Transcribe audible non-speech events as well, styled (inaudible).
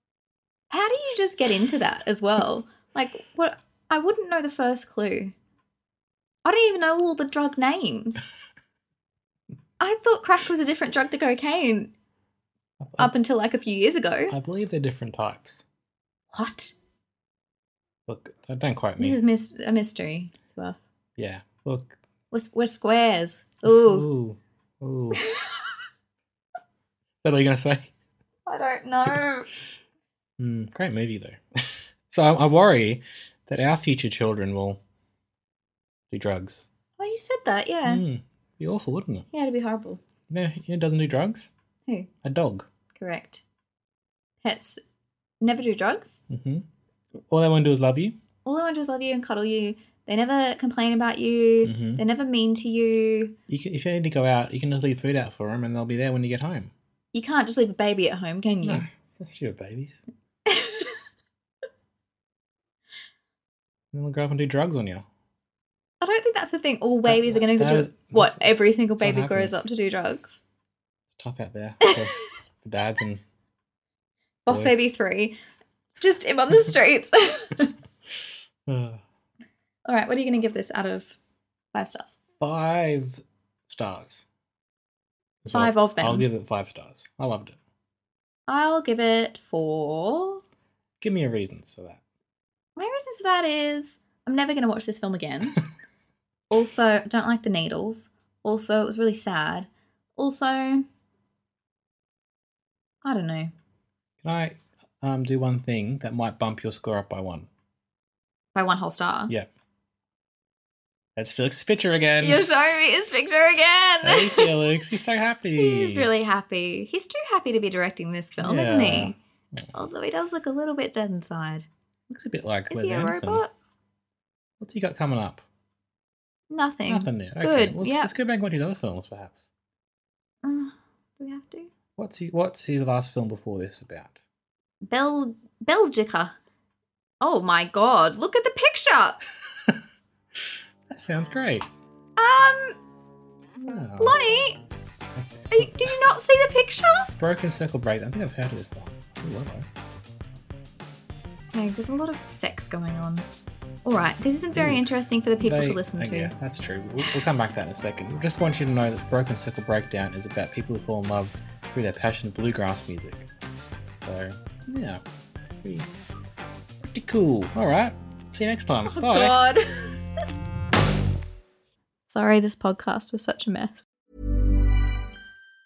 How do you just get into that as (laughs) well? Like, what? I wouldn't know the first clue. I don't even know all the drug (laughs) names. I thought crack was a different drug to cocaine I, up until like a few years ago. I believe they're different types. What? Look, don't- don't quote This me. is mis- a mystery to us. Yeah, look. We're, s- we're squares. this- Ooh, Ooh. (laughs) Ooh. Is that all you're going to say? I (laughs) don't know. Mm, great movie though. (laughs) so I, I worry that our future children will do drugs. Well, you said that, yeah. Mm, be awful, wouldn't it? Yeah, it'd be horrible. You know, who doesn't do drugs? Who? A dog. Correct. Pets never do drugs. hmm All they want to do is love you. All they want to do is love you and cuddle you. They never complain about you. Mhm. They're never mean to you. You can, if you need to go out, you can just leave food out for them, and they'll be there when you get home. You can't just leave a baby at home, can you? No, that's your (laughs) babies. then they'll grow up and do drugs on you. I don't think that's the thing. All babies are going to that do is- what that's- every single that's what baby grows happens. up to do drugs. Tough out (laughs) there for, for dads and Boss Boy. baby three, just him on the (laughs) streets. (laughs) uh, All right, what are you going to give this out of five stars? five stars. So Five I'll- of them. I'll give it five stars. I loved it. I'll give it four. Give me a reason for that. My reasons for that is I'm never going to watch this (laughs) film again. also, don't like the needles. Also, it was really sad. Also, I don't know. Can I um, do one thing that might bump your score up by one? By one whole star. Yeah. That's Felix Pitcher again. You're showing me his picture again. hey, (laughs) Felix. You're so happy. He's really happy. He's too happy to be directing this film, isn't he? Although he does look a little bit dead inside. Looks a bit like Is Wes he a Anderson. robot? What do you got coming up? Nothing. Nothing there. Okay. Good. Well, yeah. Let's go back and watch his other films, perhaps. Uh, do we have to? What's he, What's his last film before this about? Bel Belgica. Oh my god! Look at the picture. That sounds great. Oh. Um, Wow. Lonnie, are you, do you not see the picture? Broken Circle Break. I think I've heard of this one. Ooh, hello. No, there's a lot of sex going on. All right, this isn't very Ooh. interesting for the people to They- listen uh, to. Yeah, that's true. We'll, we'll come back to that in a second. We just want you to know that Broken Circle Breakdown is about people who fall in love through their passion for bluegrass music. So, yeah, pretty, pretty cool. All right, see you next time. Oh Bye. god. (laughs) Sorry, this podcast was such a mess.